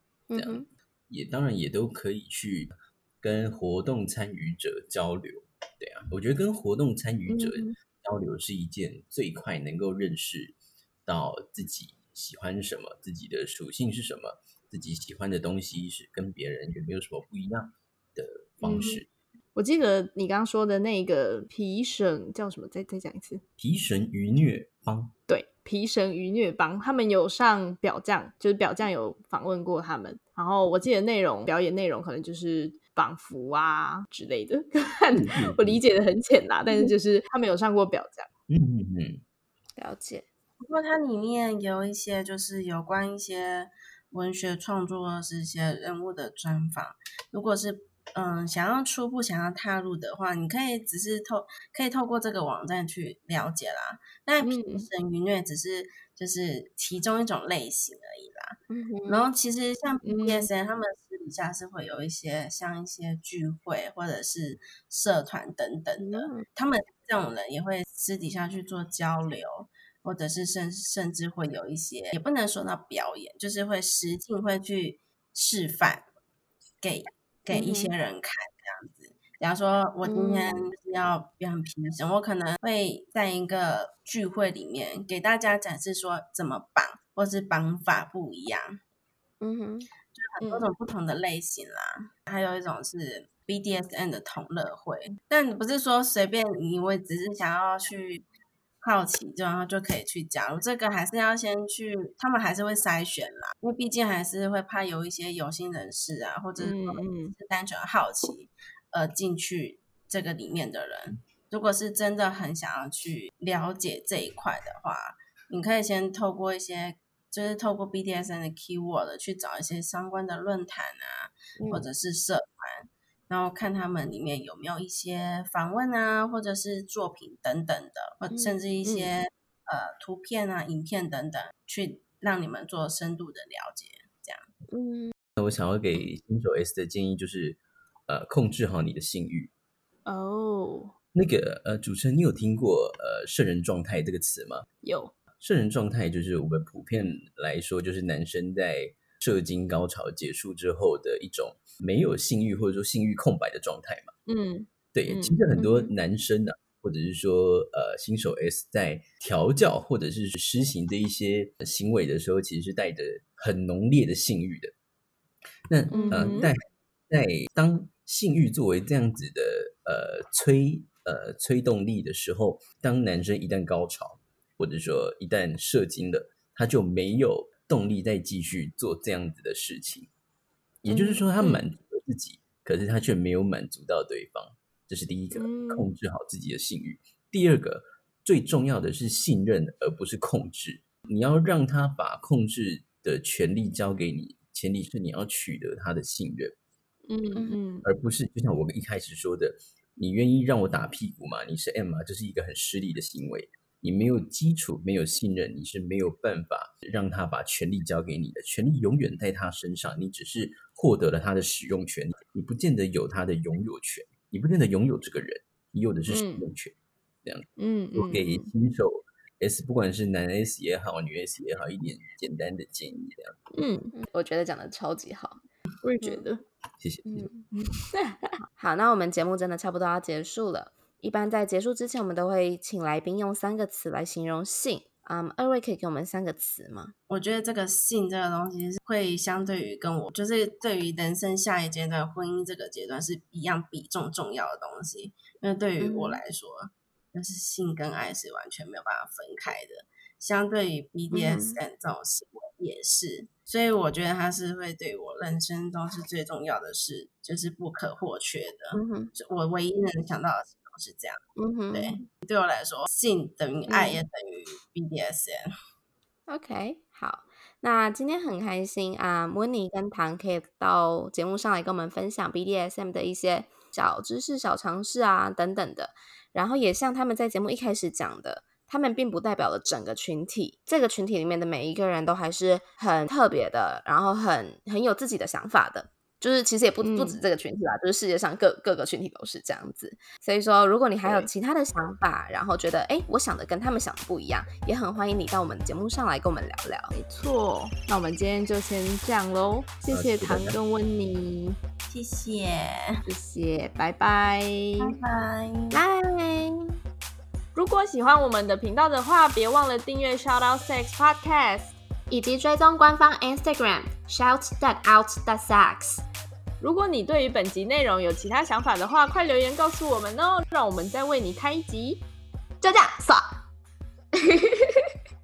这样也当然也都可以去跟活动参与者交流。对啊，我觉得跟活动参与者交流是一件最快能够认识到自己喜欢什么，自己的属性是什么，自己喜欢的东西是跟别人有没有什么不一样的方式。我记得你刚刚说的那个皮神叫什么？再再讲一次。皮神愚虐帮。对，皮神愚虐帮，他们有上表匠，就是表匠有访问过他们。然后我记得内容，表演内容可能就是绑符啊之类的。我理解的很浅啦，但是就是他没有上过表匠。嗯嗯嗯，了解。不过它里面有一些就是有关一些文学创作，是一些人物的专访。如果是嗯，想要初步想要踏入的话，你可以只是透可以透过这个网站去了解啦。那平神愚虐只是就是其中一种类型而已啦。嗯然后其实像 BDSN 他们私底下是会有一些像一些聚会或者是社团等等的，他们这种人也会私底下去做交流，或者是甚甚至会有一些也不能说到表演，就是会实境会去示范给。给一些人看假如说我今天是要变成评审，我可能会在一个聚会里面给大家展示说怎么绑，或是绑法不一样。嗯哼，就很多种不同的类型啦。还有一种是 BDSN 的同乐会，但不是说随便你，我只是想要去。好奇，就然后就可以去加入这个，还是要先去，他们还是会筛选啦，因为毕竟还是会怕有一些有心人士啊，或者是单纯好奇呃进去这个里面的人，如果是真的很想要去了解这一块的话，你可以先透过一些，就是透过 BDSN 的 keyword 去找一些相关的论坛啊，或者是社团。然后看他们里面有没有一些访问啊，或者是作品等等的，或甚至一些呃图片啊、影片等等，去让你们做深度的了解。这样，嗯，那我想要给新手 S 的建议就是，呃，控制好你的性欲。哦，那个呃，主持人，你有听过呃“圣人状态”这个词吗？有，圣人状态就是我们普遍来说，就是男生在。射精高潮结束之后的一种没有性欲或者说性欲空白的状态嘛？嗯，对。其实很多男生呢，或者是说呃新手 S 在调教或者是施行的一些行为的时候，其实是带着很浓烈的性欲的。那呃在在当性欲作为这样子的呃催呃催动力的时候，当男生一旦高潮或者说一旦射精了，他就没有。动力再继续做这样子的事情，也就是说，他满足了自己，可是他却没有满足到对方。这是第一个，控制好自己的性欲。第二个，最重要的是信任，而不是控制。你要让他把控制的权利交给你，前提是你要取得他的信任。嗯嗯，而不是就像我一开始说的，你愿意让我打屁股吗？你是 M 吗？这是一个很失礼的行为。你没有基础，没有信任，你是没有办法让他把权力交给你的。权力永远在他身上，你只是获得了他的使用权，你不见得有他的拥有权，你不见得拥有这个人，你有的是使用权。这样，嗯，我给新手 S，不管是男 S 也好，女 S 也好，一点简单的建议，这样。嗯，我觉得讲的超级好，我也觉得，谢谢，谢谢。好，那我们节目真的差不多要结束了。一般在结束之前，我们都会请来宾用三个词来形容性。嗯，二位可以给我们三个词吗？我觉得这个性这个东西会相对于跟我，就是对于人生下一阶段婚姻这个阶段是一样比重重要的东西。因为对于我来说，就是性跟爱是完全没有办法分开的。相对于 BDSM 这种行为也是，所以我觉得它是会对我人生中是最重要的事，就是不可或缺的。嗯哼，我唯一能想到的。是这样，嗯哼，对，对我来说，性等于爱，也等于 BDSM。OK，好，那今天很开心啊，温妮跟唐可以到节目上来跟我们分享 BDSM 的一些小知识、小常识啊等等的。然后也像他们在节目一开始讲的，他们并不代表了整个群体，这个群体里面的每一个人都还是很特别的，然后很很有自己的想法的。就是其实也不不止这个群体啦，就是世界上各各个群体都是这样子。所以说，如果你还有其他的想法，然后觉得哎，我想的跟他们想的不一样，也很欢迎你到我们节目上来跟我们聊聊。没错，那我们今天就先这样喽。谢谢唐跟温妮，谢谢，谢谢，拜拜，拜拜，拜。如果喜欢我们的频道的话，别忘了订阅 Shout Out Sex Podcast，以及追踪官方 Instagram Shout That Out That Sex。如果你对于本集内容有其他想法的话，快留言告诉我们哦，让我们再为你开一集。就这样，耍，